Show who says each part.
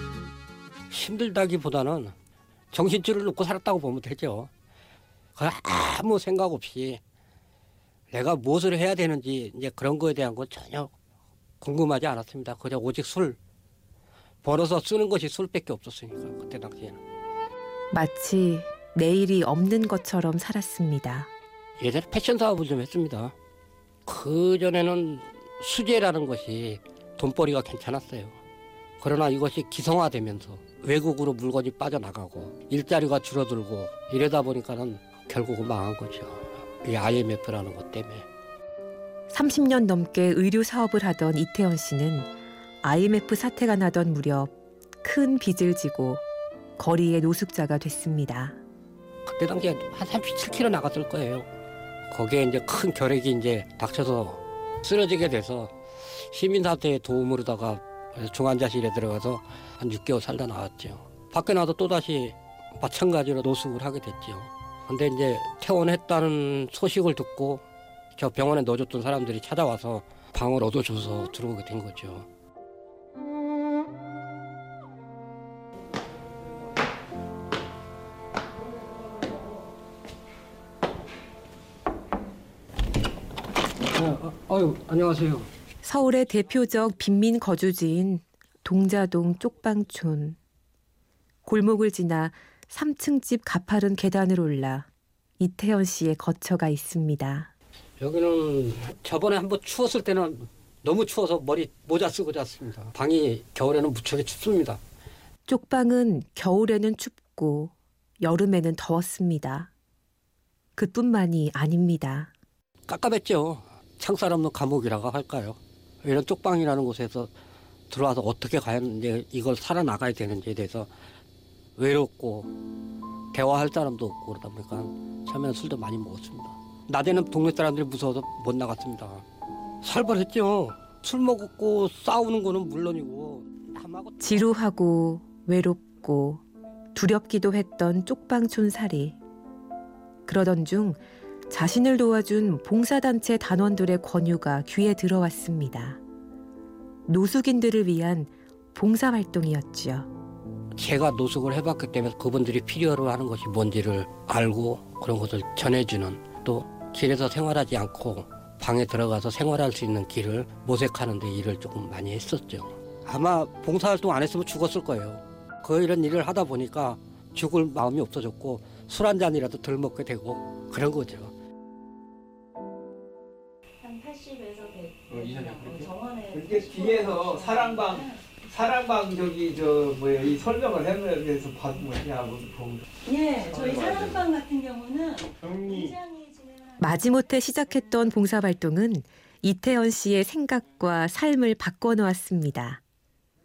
Speaker 1: 힘들다기보다는 정신줄을 놓고 살았다고 보면 되죠. 그 아무 생각 없이 내가 무엇을 해야 되는지 이제 그런 거에 대한 건 전혀 궁금하지 않았습니다. 그냥 오직 술 벌어서 쓰는 것이 술밖에 없었으니까 그때 당시에는.
Speaker 2: 마치 내일이 없는 것처럼 살았습니다.
Speaker 1: 예전에 패션 사업을 좀 했습니다. 그 전에는 수제라는 것이 돈벌이가 괜찮았어요. 그러나 이것이 기성화되면서 외국으로 물건이 빠져나가고 일자리가 줄어들고 이러다 보니까는 결국은 망한 거죠. 이 IMF라는 것 때문에.
Speaker 2: 30년 넘게 의류 사업을 하던 이태원 씨는 IMF 사태가 나던 무렵 큰 빚을 지고 거리의 노숙자가 됐습니다.
Speaker 1: 그때 당시에 한 37km 나갔을 거예요. 거기에 이제 큰 결핵이 이제 닥쳐서 쓰러지게 돼서 시민사태의 도움으로다가 중환자실에 들어가서 한 6개월 살다 나왔죠. 밖에 나도 또다시 마찬가지로 노숙을 하게 됐죠. 근데 이제 퇴원했다는 소식을 듣고 저 병원에 넣어줬던 사람들이 찾아와서 방을 얻어줘서 들어오게 된 거죠. 어, 어유 안녕하세요.
Speaker 2: 서울의 대표적 빈민 거주지인 동자동 쪽방촌. 골목을 지나 3층 집 가파른 계단을 올라 이태현 씨의 거처가 있습니다.
Speaker 1: 여기는 저번에 한번 추웠을 때는 너무 추워서 머리 모자 쓰고 잤습니다. 방이 겨울에는 무척이 춥습니다.
Speaker 2: 쪽방은 겨울에는 춥고 여름에는 더웠습니다. 그뿐만이 아닙니다.
Speaker 1: 깝깝했죠. 창살 없는 감옥이라고 할까요? 이런 쪽방이라는 곳에서 들어와서 어떻게 과연 이제 이걸 살아나가야 되는지에 대해서 외롭고 대화할 사람도 없고 그러다 보니까 처음에는 술도 많이 먹었습니다. 낮에는 동네 사람들이 무서워서 못 나갔습니다. 살벌했죠. 술 먹었고 싸우는 거는 물론이고 남하고
Speaker 2: 지루하고 외롭고 두렵기도 했던 쪽방촌 살이. 그러던 중 자신을 도와준 봉사단체 단원들의 권유가 귀에 들어왔습니다. 노숙인들을 위한 봉사활동이었죠.
Speaker 1: 제가 노숙을 해봤기 때문에 그분들이 필요로 하는 것이 뭔지를 알고 그런 것을 전해주는 또 길에서 생활하지 않고 방에 들어가서 생활할 수 있는 길을 모색하는 데 일을 조금 많이 했었죠. 아마 봉사활동 안 했으면 죽었을 거예요. 그 이런 일을 하다 보니까 죽을 마음이 없어졌고 술 한 잔이라도 덜 먹게 되고 그런 거죠.
Speaker 3: 한 80에서 100.
Speaker 4: 어, 이사장 그렇게?
Speaker 3: 정원에.
Speaker 4: 이렇게 뒤에서 사랑방 사랑방 저기 저 뭐야 이 설명을 해면서 받으면 뭐 보면
Speaker 3: 예, 저희 사랑방 같은 경우는 진행하는.
Speaker 2: 마지못해 시작했던 봉사활동은 이태원 씨의 생각과 삶을 바꿔놓았습니다.